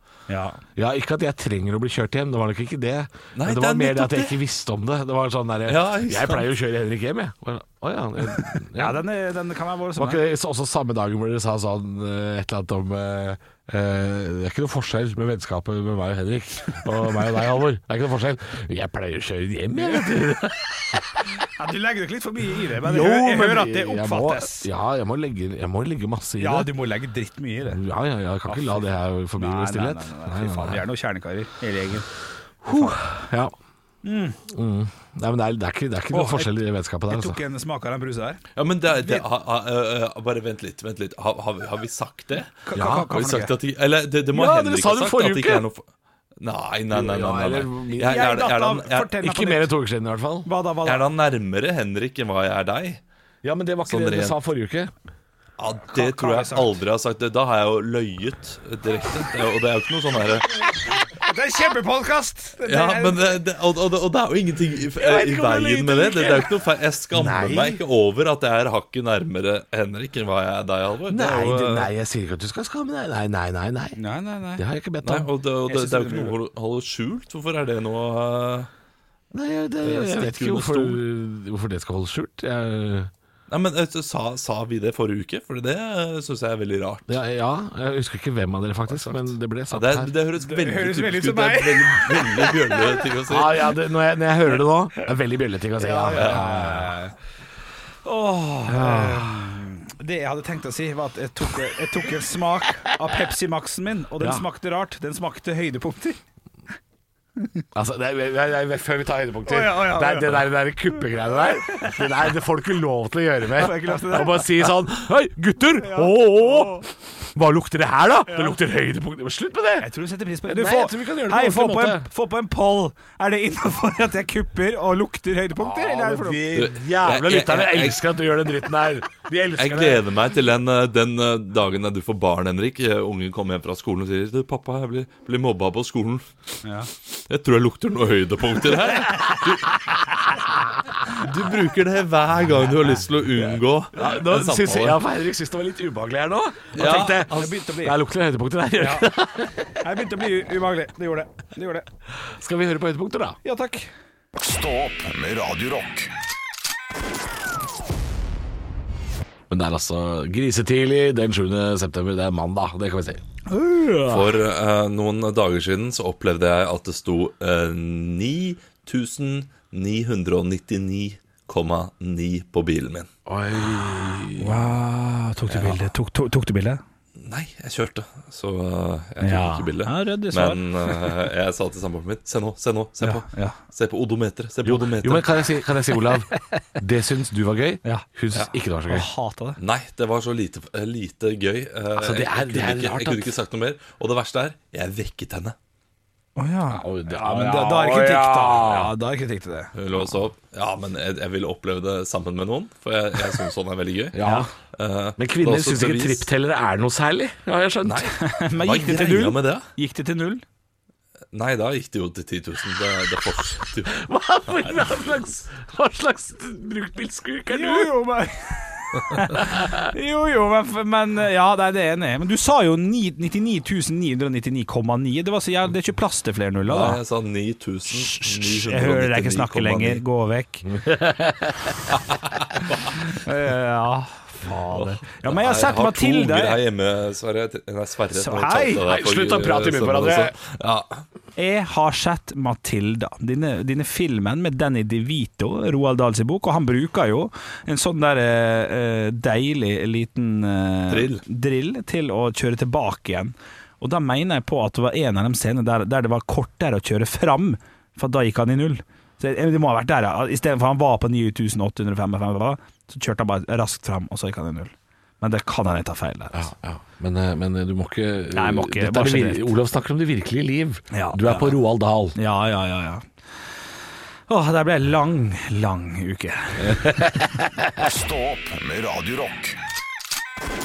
ja. Ja, ikke at jeg trenger å bli kjørt hjem, det var nok ikke det. Nei, Men det det var er mer det nettopp at jeg det. ikke visste om det. Det var sånn der, Ja, ikke Jeg sant. pleier jo å kjøre Henrik hjem, jeg. Bare, Å ja. jeg- ja ja. den, er, den kan være vår Var sånn. ikke det også samme dagen hvor dere sa sånn eh, et eller annet om eh, eh, Det er ikke noe forskjell med vennskapet med meg og Henrik og meg og deg, Halvor. Det er ikke noe forskjell. Jeg pleier å kjøre hjem, jeg. vet du. Ja, du legger deg litt forbi i det, men Jo, jeg, hører- jeg men hører at det jeg må- oppfattes. Ja, jeg må legge, jeg må legge masse i Ja, det. du må legge dritt mye i det. Ja, ja, jeg kan ikke la det her forbi Nei, med nei, nei, stillhet. nei, nei, fy faen, vi er noen kjernekarer, hele gjengen. Ja. Mm. Nei, men det er, det er ikke, det er ikke Åh, noe jeg- forskjell i vennskapet der, Jeg altså. tok en smak av den brusa her. Ja, men det, det, ha, ha, eh, eh, Bare vent litt. vent litt Har, har, vi, har vi sagt det? Hva- Ja, hva- hva Har vi for noe? sagt at ikke, Eller det, det må Ja, dere Henrik sa ha det sagt. forrige at det ikke uke. er noe for... Nei, nei, nei. nei, nei, Ja, nei. eller- Jeg, Jeg er, er, datt er, av. da- er, Fortell meg Ikke på mer nytt. enn to uker siden i hvert fall. Hva da, hva jeg er da? da nærmere Henrik enn hva jeg er deg. Ja, men det var ikke Sånn det du rent. sa forrige uke. Ja, Det hva tror har jeg jeg sagt? aldri har sagt. Da har jeg jo løyet direkte. Det- Og det er jo ikke noe sånn herre Det er en kjempepodkast! Ja, men det, det, og, og, og det er jo ingenting i, i veien med det. det. Det er jo ikke noe feil. Jeg skammer meg ikke over at jeg er hakket nærmere Henrik enn hva jeg er deg, Halvor. Det Nei, er jo, det, eh, nei, jeg sier ikke at du skal skamme deg. Nei, nei, nei. nei. Nei, nei, nei. Det har jeg ikke bedt Nei, om. og det, og Jeg det, synes det er jo det ikke blir noe å holde skjult. Hvorfor er det noe eh, Nei, jeg, det, jeg, stikker vet under ikke hvorfor, hvorfor det skal holdes skjult. Jeg, Nei, men eh, så sa, sa vi det forrige uke? For det syns jeg er veldig rart. ja, ja, jeg husker ikke hvem av dere, faktisk, men det ble Ja, sagt det, her. er- det høres veldig høres veldig ut typisk som ut. Det er veldig, veldig bjørnete ting å si. Ja, ja, det, når, jeg, når jeg hører det nå det er Veldig bjøllete ting å si. Ja, ja, Eh, Åh, eh, Det jeg hadde tenkt å si, var at jeg tok, jeg tok en smak av Pepsi Max-en min, og den Ja. smakte rart. Den smakte høydepunkter. Altså, det er, det er, det er, før vi tar høydepunkter. Å, ja, å, ja, å, ja. det, er, det der, det der kuppegreiene der, det der det får du ikke lov til å gjøre mer. Får jeg ikke lov til det? Og bare si sånn Hei, gutter! Å, å, å. Hva lukter det her, da? Det lukter høydepunkter. Slutt med det! Jeg tror du setter pris på det. Nei, jeg tror vi kan gjøre det på hei, en få ordentlig på en, måte. få på en poll. Er det innafor at jeg kupper og lukter høydepunkter, eller er det for dumt? De Jeg- jævla jeg- lytterne jeg- elsker at du gjør den dritten her. De Jeg elsker det. gleder meg til den, eh, den eh, dagen der du får barn, Henrik. Eh, Ungen kommer hjem fra skolen og sier «Du, 'Pappa, jeg blir, blir mobba på skolen'. Jeg tror jeg lukter noen høydepunkter her. Du, du bruker det hver gang du har lyst til å unngå Nå en syns jeg, ja, samtale. for Henrik syns det var litt ubehagelig her nå. Og Ja, tenkte altså- Det begynte å bli- Det lukter høydepunkter her. Jeg begynte å bli u- ubehagelig. Det gjorde det. det gjorde det. Skal vi høre på høydepunkter, da? Ja takk. Stå opp med Radio Rock. Men det er altså grisetidlig den 7. september. Det er mandag, det kan vi si. For eh, noen dager siden så opplevde jeg at det sto eh, 9999,9 på bilen min. Wow, tok du bilde? Tok, tok, tok du bilde? Nei, jeg kjørte, så eh, jeg tok Ja. ikke bildet. Ja, ryddig svar. men eh, jeg sa til samboeren min Se nå, se nå, se Ja, på. ja. Se på odometeret. Se på odometeret. Jo, men kan jeg si, kan jeg si Olav? Det syns du var gøy. Ja. Hun syns ikke det var så gøy. Jeg hata det. Nei, det var så lite, eh, lite gøy. Eh, Altså, det jeg, kunne er- det er ikke, rart jeg kunne at- ikke sagt noe mer. Og det verste er, jeg vekket henne. Å ja. Au, det- ja. Men da, da er det kritikk, da. Ja, da er det kritikk til det. Hun lå og sov. Ja, men jeg, jeg ville oppleve det sammen med noen, for jeg, jeg syns sånn er veldig gøy. Ja. Eh, Men det er kvinner også syns ikke bevis- tripptellere er noe særlig, har jeg skjønt. Men Hva gikk det greia til null? Med det? Gikk det til null? Nei, da gikk det jo til 10 000. Det, det fortsatte jo. Hva, for, hva slags, hva slags bruktbilskurk er du? Jo, jo, men Jo, jo, men, men Ja, nei, det er enig. Men du sa jo ni- 99 999,9. Det, var så jævlig- det er ikke plass til flere nuller, Nei, da. jeg sa Hysj, Jeg hører deg ikke snakke lenger. 9999,9. Gå vekk. ja, fader. Ja, men jeg har sett Jeg Mathilde. har to unger her hjemme, Sverre. Nei, Sverre. Så- nå hei! talte jeg deg Nei, for- slutt å prate i munnen på stemmen hverandre. også. Ja, Jeg har sett Matilda, denne, denne filmen med Danny DeVito, Roald Dahls i bok, og han bruker jo en sånn der eh, eh, deilig liten eh, Drill. til å kjøre tilbake igjen. Og da mener jeg på at det var en av de scenene der, der det var kortere å kjøre fram, for da gikk han i null. Så jeg- det må ha vært der, ja. Istedenfor han var på 9855, så kjørte han bare raskt fram, og så gikk han i null. Men det kan hende jeg tar feil der. Ja, Altså. ja. Men, eh, men du må ikke Nei, jeg må ikke, Dette bare er det, generelt. vir- Olav snakker om det virkelige liv. Ja, du er ja. på Roald Dahl. Ja, ja, ja, ja. Åh, det ble en lang, lang uke. Stå opp med Radio Rock.